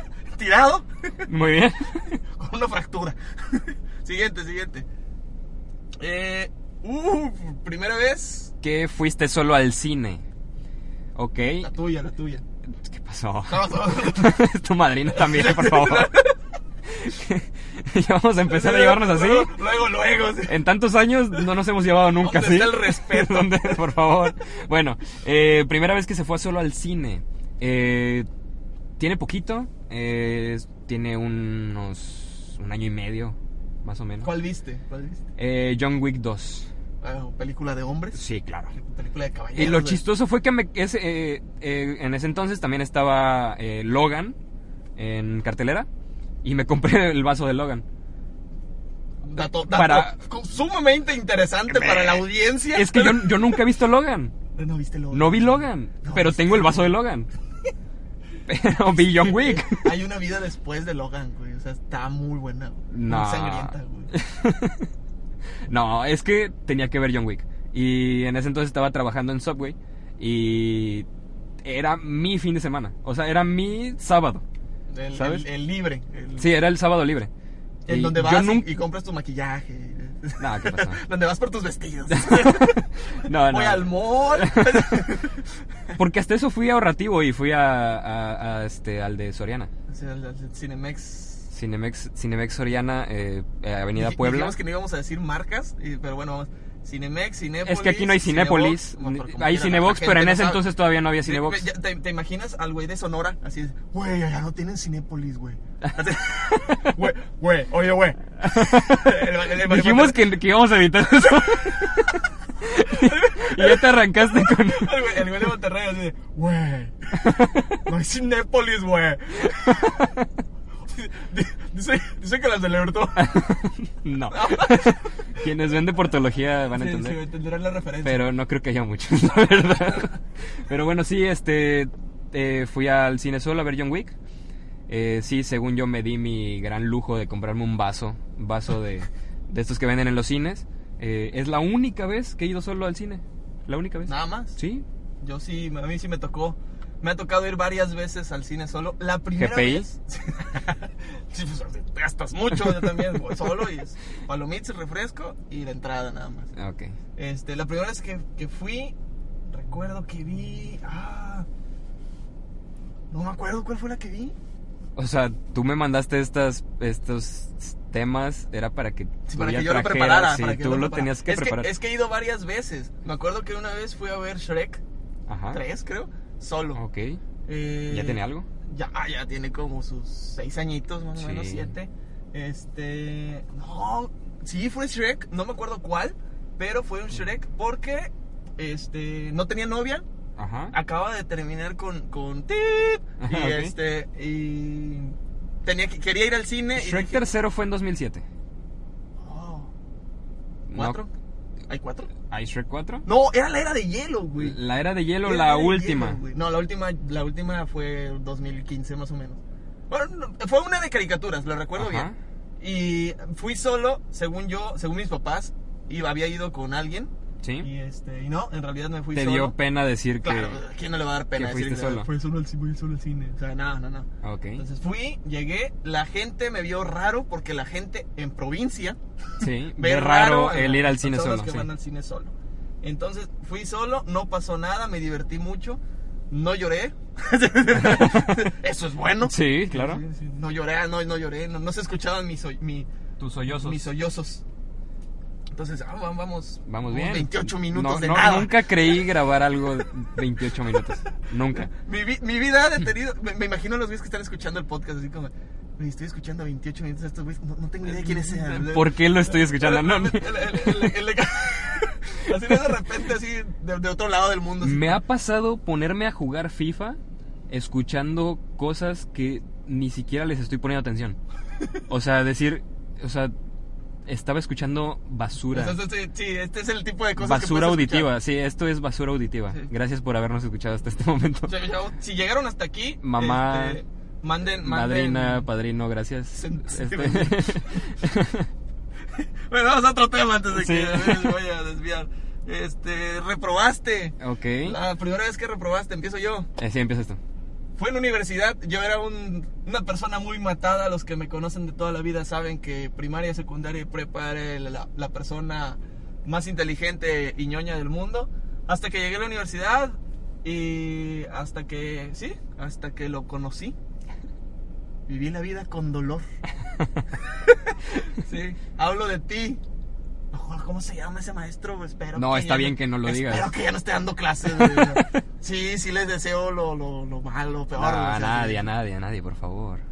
tirado Muy bien. con una fractura. siguiente, siguiente. Eh, uh, primera vez. Que fuiste solo al cine. Ok. La tuya, la tuya. ¿Qué pasó? No, no. Es tu madrina también, por favor. ya vamos a empezar a llevarnos así. Luego, luego, luego, sí. En tantos años no nos hemos llevado nunca ¿Dónde así. está el respeto? ¿Dónde? por favor. Bueno, eh, primera vez que se fue solo al cine. Eh, tiene poquito. eh, tiene unos. un año y medio, más o menos. ¿Cuál viste? ¿Cuál viste? Eh, John Wick 2. Ah, ¿Película de hombres? Sí, claro. Película de caballeros. Y lo de- chistoso fue que me- ese, eh, eh, en ese entonces también estaba eh, Logan en cartelera y me compré el vaso de Logan. Dato, dato para- sumamente interesante para la audiencia. Es que yo, yo nunca he visto Logan. No viste lo No vi Logan, No, pero viste tengo el vaso de Logan. Pero vi John Wick. Hay una vida después de Logan, güey. O sea, está muy buena. güey. Muy Nah. sangrienta, güey. No, es que tenía que ver John Wick. Y en ese entonces estaba trabajando en Subway y era mi fin de semana. O sea, era mi sábado. El- El, ¿Sabes? el libre. El, Sí, era el sábado libre. En Y donde yo vas y- nunca- y compras tu maquillaje. No, ¿qué pasó? donde vas por tus vestidos. No, Voy no. al mall. Porque hasta eso fui ahorrativo y fui a, a- a, este, al de Soriana. O sea, al- al Cinemex. Cinemex, Cinemex Soriana, eh, eh, Avenida Dij- Puebla. Dijimos que no íbamos a decir marcas, y- pero bueno, vamos. Cinemex, Cinépolis. Es que aquí no hay Cinépolis, Cinebox. Bueno, pero como quiera, hay la Cinebox, gente pero en no ese sabe. entonces todavía no había Sí, Cinebox. ya- ¿Te, te imaginas al güey de Sonora? Así es, güey, allá no tienen Cinépolis, güey. Así- Güey, güey, oye, güey. El- el- el- Dijimos que, que íbamos a evitar eso. y ya te arrancaste con... El güey- el güey de Monterrey así de, güey, no hay Cinépolis, güey. Di- Dice, dice que las celebró. No. Quienes ven deportología van a Sí, entender. sí, entenderán la referencia. Pero no creo que haya muchos, la verdad. Pero bueno, sí, este. eh, fui al cine solo a ver John Wick. Eh, sí, según yo me di mi gran lujo de comprarme un vaso. Un vaso de, de estos que venden en los cines. Eh, es la única vez que he ido solo al cine. La única vez. Nada más. Sí. Yo sí, a mí sí me tocó. Me ha tocado ir varias veces al cine solo. La primera ¿GPI? vez. sí, pues, te gastas mucho. Yo también voy solo y es palomitas, refresco y la entrada nada más. Ah, Ok. Este, la primera vez que, que fui, recuerdo que vi. Ah, no me acuerdo cuál fue la que vi. O sea, tú me mandaste estas, estos temas. Era para que. Sí, tú para ya que yo lo trajeras, preparara. sí, para que tú yo lo preparara. tenías que es preparar. es que he ido varias veces. Me acuerdo que una vez fui a ver Shrek Ajá. 3, creo, solo. Ok. Eh, ¿Ya tenía algo? Ya, ah, ya tiene como sus seis añitos, más Sí. o menos siete. Este. No, sí, fue Shrek, no me acuerdo cuál, pero fue un Shrek porque este, no tenía novia, Ajá. acaba de terminar con. con Tip, y Ajá, Ah, ok. este. Y. Tenía que, quería ir al cine. y Shrek dije, tercero fue en 2007. "Oh, No- ¿Cuatro? ¿Hay cuatro? ¿Hay Shrek 4? No, era la era de hielo, güey. La era de hielo, Era la de última. hielo, güey. no, la última, la última fue 2015 más o menos. Bueno, no, fue una de caricaturas, lo recuerdo Ajá. bien. Y fui solo, según yo, según mis papás, iba, había ido con alguien. ¿Sí? Y este, y no, en realidad me fui Te solo. dio pena decir que... Claro, ¿a ¿quién no le va a dar pena que fuiste solo. Fue solo al cine, voy solo al cine. O sea, no, no, no. Ok. Entonces fui, llegué, la gente me vio raro porque la gente en provincia Sí, ve es raro a el ir al las cine personas solo. que sí. van al cine solo. Entonces fui solo, no pasó nada, me divertí mucho, no lloré. Eso es bueno. Sí, claro. Sí, sí, No lloré, ah, no, no lloré, no, no se escuchaban mis, soll- mi- Tus sollozos. mis sollozos. Entonces, ah, vamos, vamos. Vamos bien. 28 minutos No, de no, nada. Nunca creí grabar algo de 28 minutos. Nunca. Mi, vi- mi vida ha detenido. Me, me imagino a los güeyes que están escuchando el podcast, así como. "Güey, Estoy escuchando 28 minutos a estos güeyes. No, no tengo idea de quiénes sean. ¿Por qué lo estoy escuchando? No, no. El- el- el- el- el- así de repente, así de, de otro lado del mundo. así. Me ha pasado ponerme a jugar FIFA escuchando cosas que ni siquiera les estoy poniendo atención. O sea, decir... O sea, estaba escuchando basura. Entonces, sí, sí, este es el tipo de cosas. que Basura puedes escuchar. auditiva, sí, esto es basura auditiva. Sí. Gracias por habernos escuchado hasta este momento. Ya- ya- Si llegaron hasta aquí, Mamá, este, manden, manden. Madrina, padrino, gracias. Sen- Este- Bueno, vamos a otro tema antes de que Sí. me voy a desviar. Este, reprobaste. ok. Eh, La primera vez que reprobaste, empiezo yo. sí, empieza esto. Fue en universidad, yo era un- una persona muy matada, los que me conocen de toda la vida saben que primaria, secundaria y prepa era la, la persona más inteligente y ñoña del mundo. Hasta que llegué a la universidad y hasta que, sí, hasta que lo conocí. Viví la vida con dolor. sí, hablo de ti. No, joder, ¿Cómo se llama ese maestro? Espero No, que está ya bien que no lo digas. Espero que ya no esté dando clases. güey. sí, sí les deseo lo, lo, lo malo, peor. No, a o sea, nadie, a nadie, a nadie, por favor.